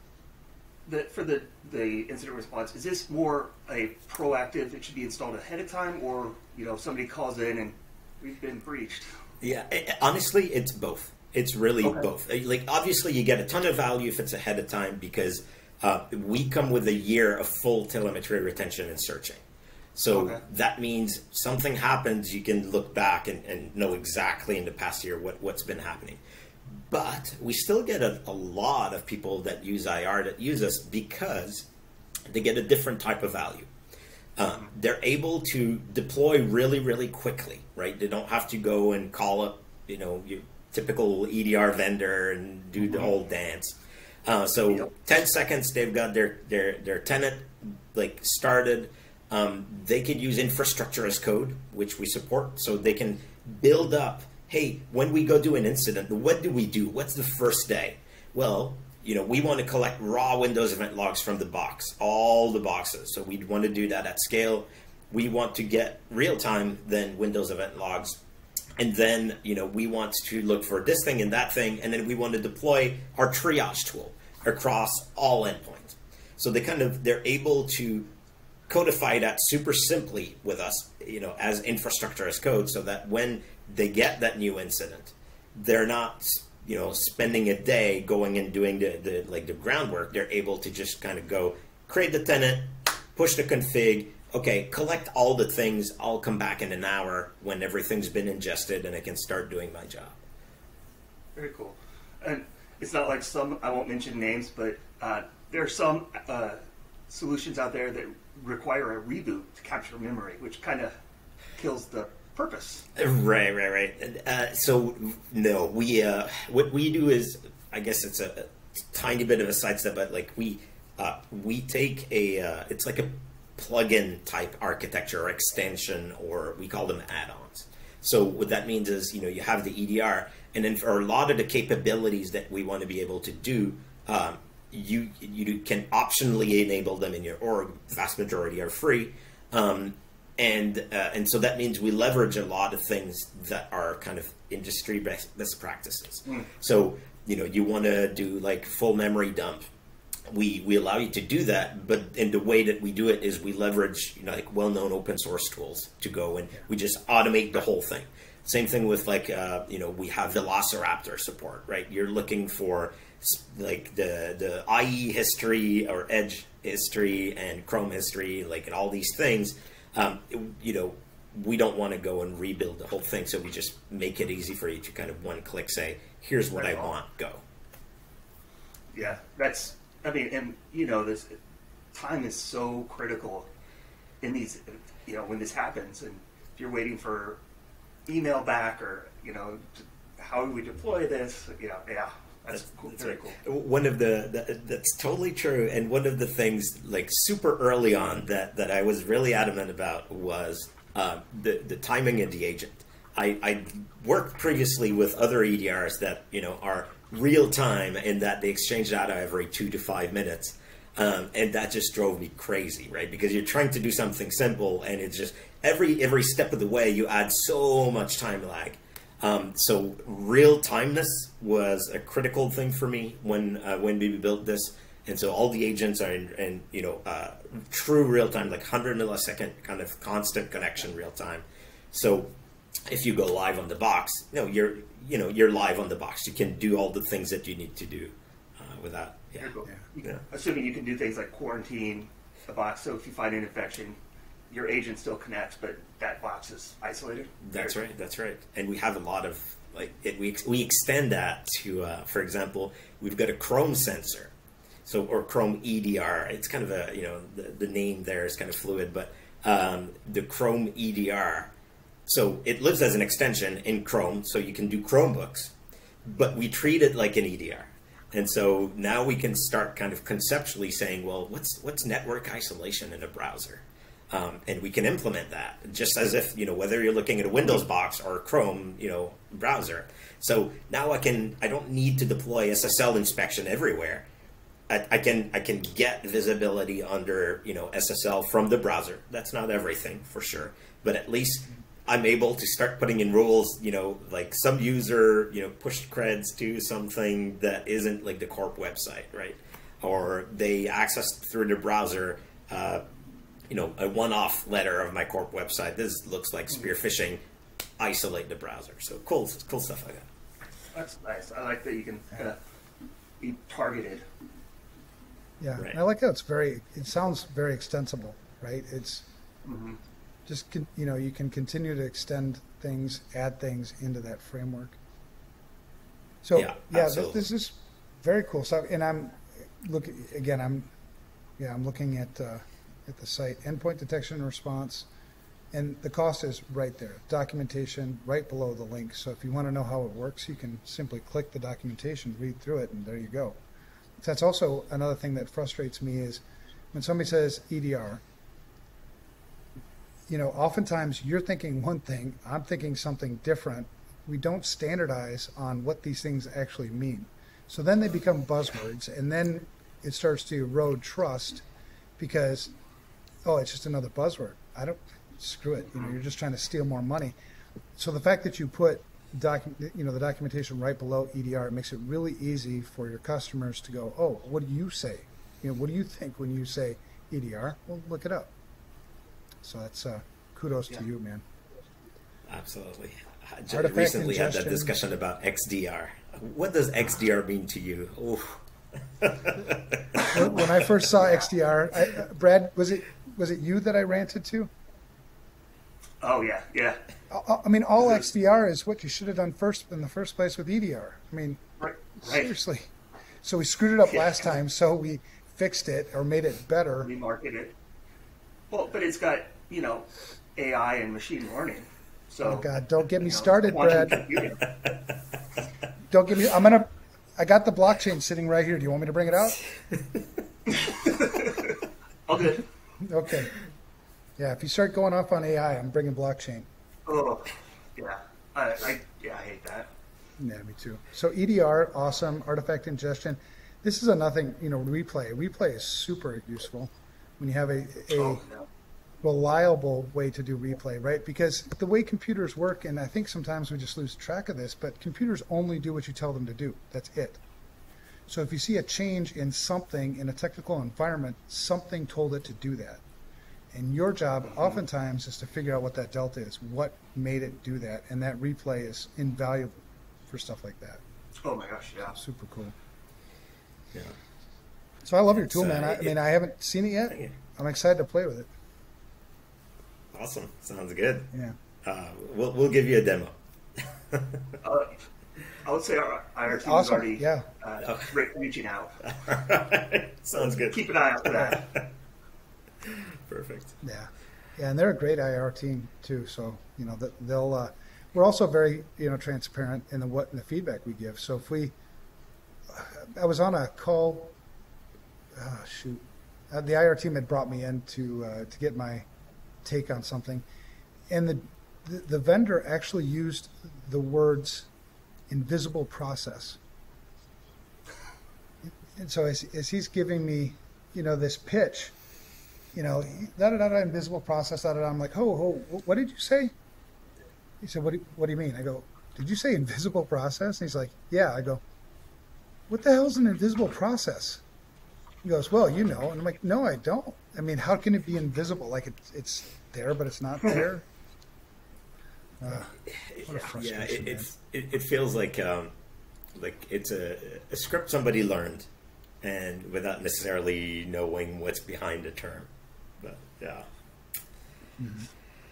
the for the the incident response? Is this more a proactive? It should be installed ahead of time, or you know, somebody calls in and we've been breached. Yeah, i- i- honestly, it's both. It's really Okay. both. Uh, Like, obviously, you get a ton of value if it's ahead of time because uh, we come with a year of full telemetry retention and searching. So Okay. that means something happens, you can look back and, and know exactly in the past year what, what's been happening. But we still get a, a lot of people that use IR that use us because they get a different type of value. Um, they're able to deploy really, really quickly, right? They don't have to go and call up, you know, your typical EDR vendor and do the whole dance. Uh, so Yep. 10 seconds, they've got their, their, their tenant like started. Um, they could use infrastructure as code, which we support, so they can build up. Hey, when we go do an incident, what do we do? What's the first day? Well, you know, we want to collect raw Windows event logs from the box, all the boxes. So we'd want to do that at scale. We want to get real time then Windows event logs. And then, you know, we want to look for this thing and that thing. And then we want to deploy our triage tool across all endpoints. So they kind of, they're able to codify that super simply with us, you know, as infrastructure as code so that when they get that new incident, they're not you know spending a day going and doing the, the like the groundwork they're able to just kind of go create the tenant push the config okay collect all the things i'll come back in an hour when everything's been ingested and i can start doing my job Very cool. And it's not like some, I won't mention names, but uh, there are some uh, solutions out there that require a reboot to capture memory, which kind of kills the purpose. Right, right, right. Uh, so no, we uh, what we do is, I guess it's a, a tiny bit of a sidestep, but like we uh, we take a uh, it's like a plug-in type architecture or extension, or we call them add-ons. So what that means is, you know, you have the EDR, and then for a lot of the capabilities that we want to be able to do, um, you you can optionally enable them in your org. Vast majority are free. Um, and uh, and so that means we leverage a lot of things that are kind of industry best, best practices. So you know you want to do like full memory dump. We we allow you to do that, but in the way that we do it is we leverage you know like well known open source tools to go and we just automate the whole thing. Same thing with like uh, you know we have Velociraptor support, right? You're looking for like the the IE history or Edge history and Chrome history, like and all these things um, you know, we don't want to go and rebuild the whole thing, so we just make it easy for you to kind of one click say, "Here's what I want, go." Yeah, that's, I mean, and you know, this time is so critical in these, you know, when this happens. And if you're waiting for email back or, you know, how do we deploy this? You know, yeah, that's, cool. That's very right. cool. One of the, the that's totally true, and one of the things like super early on that that I was really adamant about was uh, the the timing of the agent. I, I worked previously with other EDRs that you know are real time in that they exchange data every two to five minutes. Um, and that just drove me crazy, right? Because you're trying to do something simple, and it's just every every step of the way you add so much time lag. Um, so real timeness was a critical thing for me when uh, when we built this, and so all the agents are in, in you know uh, true real time, like 100 millisecond kind of constant connection real time. So if you go live on the box, no, you're you know you're live on the box. You can do all the things that you need to do uh, without. Yeah. Cool. You Yeah. can- Assuming you can do things like quarantine the box, so if you find an infection, your agent still connects, but that box is isolated. That's Very right. That's right. And we have a lot of like it, we we extend that to, uh, for example, we've got a Chrome sensor, so or Chrome EDR. It's kind of a you know the, the name there is kind of fluid, but um, the Chrome EDR. So it lives as an extension in Chrome, so you can do Chromebooks, but we treat it like an EDR. And so now we can start kind of conceptually saying, well, what's what's network isolation in a browser? Um, and we can implement that just as if you know whether you're looking at a Windows box or a Chrome you know browser. So now I can I don't need to deploy SSL inspection everywhere. I, I can I can get visibility under you know SSL from the browser. That's not everything for sure, but at least I'm able to start putting in rules. You know, like some user you know pushed creds to something that isn't like the corp website, right? Or they accessed through the browser. Uh, you know, a one-off letter of my corp website. This looks like spear phishing. Isolate the browser. So cool, cool stuff like that. That's nice. I like that you can kind of be targeted. Yeah, Right. I like how it's very. It sounds very extensible, right? It's just con- you know you can continue to extend things, add things into that framework. So Yeah, yeah, this, this is very cool stuff. And I'm look again. I'm yeah, I'm looking at uh, at the site endpoint detection and response, and the cost is right there. Documentation right below the link. So if you want to know how it works, you can simply click the documentation, read through it, and there you go. That's also another thing that frustrates me is when somebody says EDR. You know, oftentimes you're thinking one thing, I'm thinking something different. We don't standardize on what these things actually mean. So then they become buzzwords, and then it starts to erode trust because, oh, it's just another buzzword. I don't screw it. You know, you're just trying to steal more money. So the fact that you put docu- you know the documentation right below EDR it makes it really easy for your customers to go, oh, what do you say? You know, what do you think when you say EDR? Well, look it up. So that's uh, kudos Yeah. to you, man. Absolutely. I just Artifact recently had that discussion about XDR. What does XDR mean to you? Oof. when, when I first saw XDR, I, uh, Brad, was it was it you that I ranted to? Oh yeah, yeah. I, I mean, all XDR is what you should have done first in the first place with EDR. I mean, Right. Right. seriously. So we screwed it up Yeah. last time, so we fixed it or made it better. Remarket it. Well, but it's got you know AI and machine learning. So Oh God, don't get me you know, started, Brad. computing. Don't get me. I'm gonna. I got the blockchain sitting right here. Do you want me to bring it out? Good. Okay. Yeah, if you start going off on AI, I'm bringing blockchain. Oh, yeah. I, I yeah, I hate that. Yeah, me too. So EDR, awesome. Artifact ingestion. This is a nothing, you know, replay. Replay is super useful when you have a, a Oh no. Reliable way to do replay, right? Because the way computers work, and I think sometimes we just lose track of this, but computers only do what you tell them to do. That's it. So if you see a change in something in a technical environment, something told it to do that. And your job oftentimes is to figure out what that delta is, what made it do that. And that replay is invaluable for stuff like that. Oh my gosh, yeah. Super cool. Yeah. So I love your It's, tool, uh, man. I, I mean, I haven't seen it yet. I'm excited to play with it. Awesome. Sounds good. Yeah. Uh, we'll, we'll give you a demo. Uh, I would say our, our team is already yeah. uh, re- reaching out. Sounds good. Keep an eye out for that. Perfect. Yeah, yeah, and they're a great IR team too. So you know they'll. Uh, we're also very you know transparent in the what in the feedback we give. So if we, I was on a call. Oh, shoot, uh, the IR team had brought me in to uh, to get my take on something, and the, the the vendor actually used the words invisible process. And so as, as he's giving me, you know, this pitch, you know, da da da invisible process, da da. I'm like, oh, oh, what did you say? He said, what do, what do you mean? I go, did you say invisible process? And he's like, yeah. I go, what the hell's an invisible process? He goes, well, you know. And I'm like, no, I don't. I mean, how can it be invisible? Like it's, it's there, but it's not there. Uh, what a Yeah, it, it's, it, it feels like um, like it's a, a script somebody learned, and without necessarily knowing what's behind the term. But yeah,